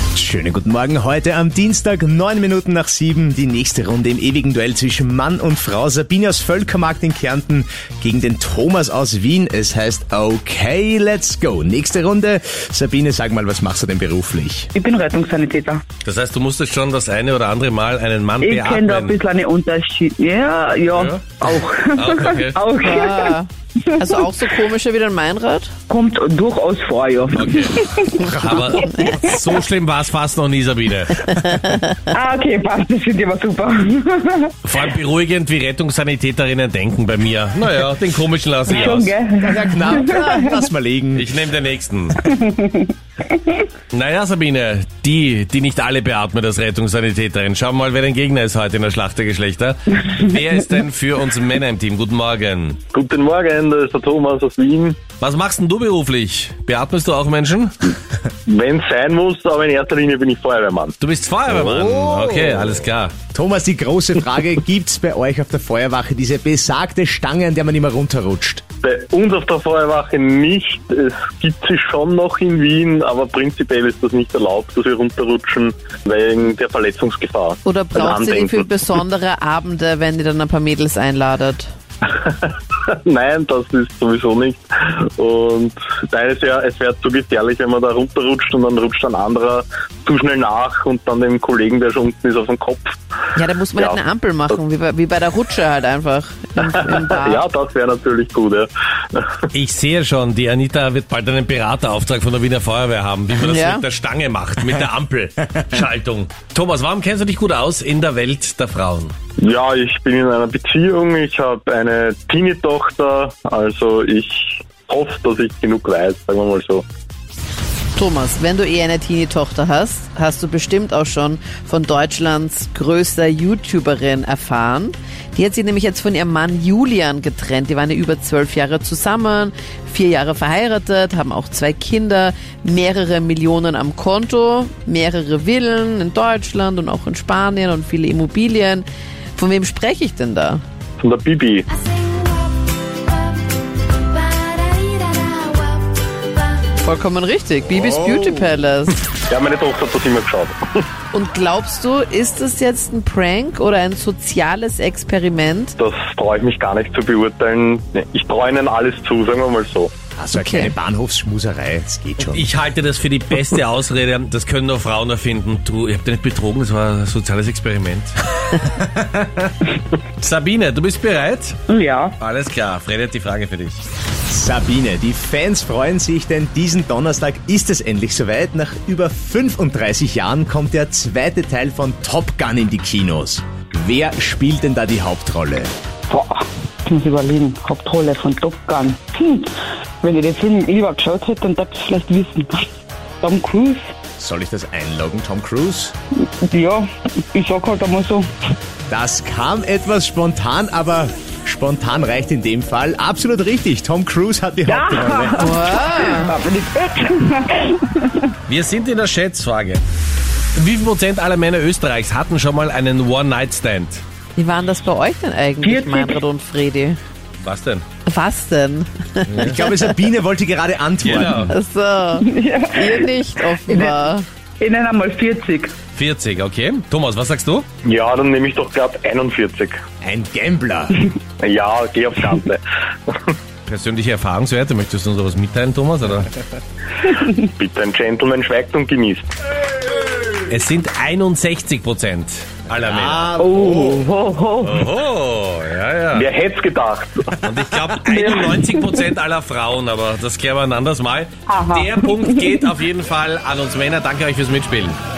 Schönen guten Morgen. Heute am Dienstag, neun Minuten nach sieben, die nächste Runde im ewigen Duell zwischen Mann und Frau. Sabine aus Völkermarkt in Kärnten gegen den Thomas aus Wien. Es heißt, okay, let's go. Nächste Runde. Sabine, sag mal, was machst du denn beruflich? Ich bin Rettungssanitäter. Das heißt, du musstest schon das eine oder andere Mal einen Mann Ich kenne da ein beatmen. bisschen einen Unterschied. Ja, ja, Ja? auch. Ah, okay. auch. Ah. Also auch so komische wie dein Meinrad? Kommt durchaus vor, ja. Aber so schlimm war es fast noch nie, Sabine. Ah, okay, passt, das finde ich aber super. Vor allem beruhigend, wie Rettungssanitäterinnen denken bei mir. Naja, den komischen lasse ich Schon, aus. gell? Na, knapp. Ja, lass mal liegen. Ich nehme den nächsten. Naja, Sabine, die, die nicht alle beatmet als Rettungssanitäterin. Schauen wir mal, wer dein Gegner ist heute in der Schlacht der Geschlechter. Wer ist denn für uns Männer im Team? Guten Morgen. Guten Morgen, da ist der Thomas aus Wien. Was machst denn du beruflich? Beatmest du auch Menschen? Wenn es sein muss, aber in erster Linie bin ich Feuerwehrmann. Du bist Feuerwehrmann. Oh. Okay, alles klar. Thomas, die große Frage, gibt's bei euch auf der Feuerwache diese besagte Stange, an der man immer runterrutscht? Bei uns auf der Feuerwache nicht. Es gibt sie schon noch in Wien, aber prinzipiell ist das nicht erlaubt, dass wir runterrutschen wegen der Verletzungsgefahr. Oder Also braucht ihr die für andenken. besondere Abende, wenn ihr dann ein paar Mädels einladet? Nein, das ist sowieso nicht. Und nein, es wäre es wär zu gefährlich, wenn man da runterrutscht und dann rutscht ein anderer zu schnell nach und dann dem Kollegen, der schon unten ist, auf den Kopf. Ja, da muss man Ja. halt eine Ampel machen, wie bei, wie bei der Rutsche halt einfach im, im Bad. Ja, das wäre natürlich gut, ja. Ich sehe schon, die Anita wird bald einen Beraterauftrag von der Wiener Feuerwehr haben, wie man das Ja. mit der Stange macht, mit der Ampelschaltung. Thomas, warum kennst du dich gut aus in der Welt der Frauen? Ja, ich bin in einer Beziehung, ich habe eine Teenie-Tochter, also ich hoffe, dass ich genug weiß, sagen wir mal so. Thomas, wenn du eh eine Teenie-Tochter hast, hast du bestimmt auch schon von Deutschlands größter YouTuberin erfahren. Die hat sich nämlich jetzt von ihrem Mann Julian getrennt. Die waren ja über zwölf Jahre zusammen, vier Jahre verheiratet, haben auch zwei Kinder, mehrere Millionen am Konto, mehrere Villen in Deutschland und auch in Spanien und viele Immobilien. Von wem spreche ich denn da? Von der Bibi. I sing wop, wop, ba-da-dee-da-da, wop, wop. Vollkommen richtig, Bibis Beauty Palace. Ja, meine Tochter hat das immer geschaut. Und glaubst du, ist das jetzt ein Prank oder ein soziales Experiment? Das traue ich mich gar nicht zu beurteilen. Ich traue ihnen alles zu, sagen wir mal so. Also eine Okay. kleine Bahnhofsschmuserei, es geht schon. Ich halte das für die beste Ausrede, das können nur Frauen erfinden. Du, ihr habt ja nicht betrogen, das war ein soziales Experiment. Sabine, du bist bereit? Hm, Ja, Alles klar, Freddy hat die Frage für dich. Sabine, die Fans freuen sich, denn diesen Donnerstag ist es endlich soweit. Nach über 35 Jahren kommt der zweite Teil von Top Gun in die Kinos. Wer spielt denn da die Hauptrolle? boah, ich muss überlegen. Hauptrolle von Top Gun. Hm. Wenn ich den Film lieber geschaut hätte, dann darf ich es vielleicht wissen. Tom Cruise? Soll ich das einloggen, Tom Cruise? Ja, ich sag halt einmal so. Das kam etwas spontan, aber spontan reicht in dem Fall. Absolut richtig, Tom Cruise hat die Hauptrolle. Da bin ich gut. Wir sind in der Schätzfrage. Wie viel Prozent aller Männer Österreichs hatten schon mal einen One-Night-Stand? Wie waren das bei euch denn eigentlich, 40? Meinrad und Fredi? Was denn? Was denn? Ich glaube, Sabine wollte gerade antworten. Genau. Also, ihr nicht offenbar. Ich nenne einmal 40. 40, okay. Thomas, was sagst du? Ja, dann nehme ich doch gerade 41. Ein Gambler. Ja, geh aufs Ganze. Persönliche Erfahrungswerte, möchtest du uns sowas mitteilen, Thomas? Oder? Bitte, ein Gentleman schweigt und genießt. Es sind 61 Prozent aller Männer. Oh, ho, ho. Oh, ja, ja. Wer hätte es gedacht? Und ich glaube 91 Prozent aller Frauen, aber das klären wir ein anderes Mal. Aha. Der Punkt geht auf jeden Fall an uns Männer. Danke euch fürs Mitspielen.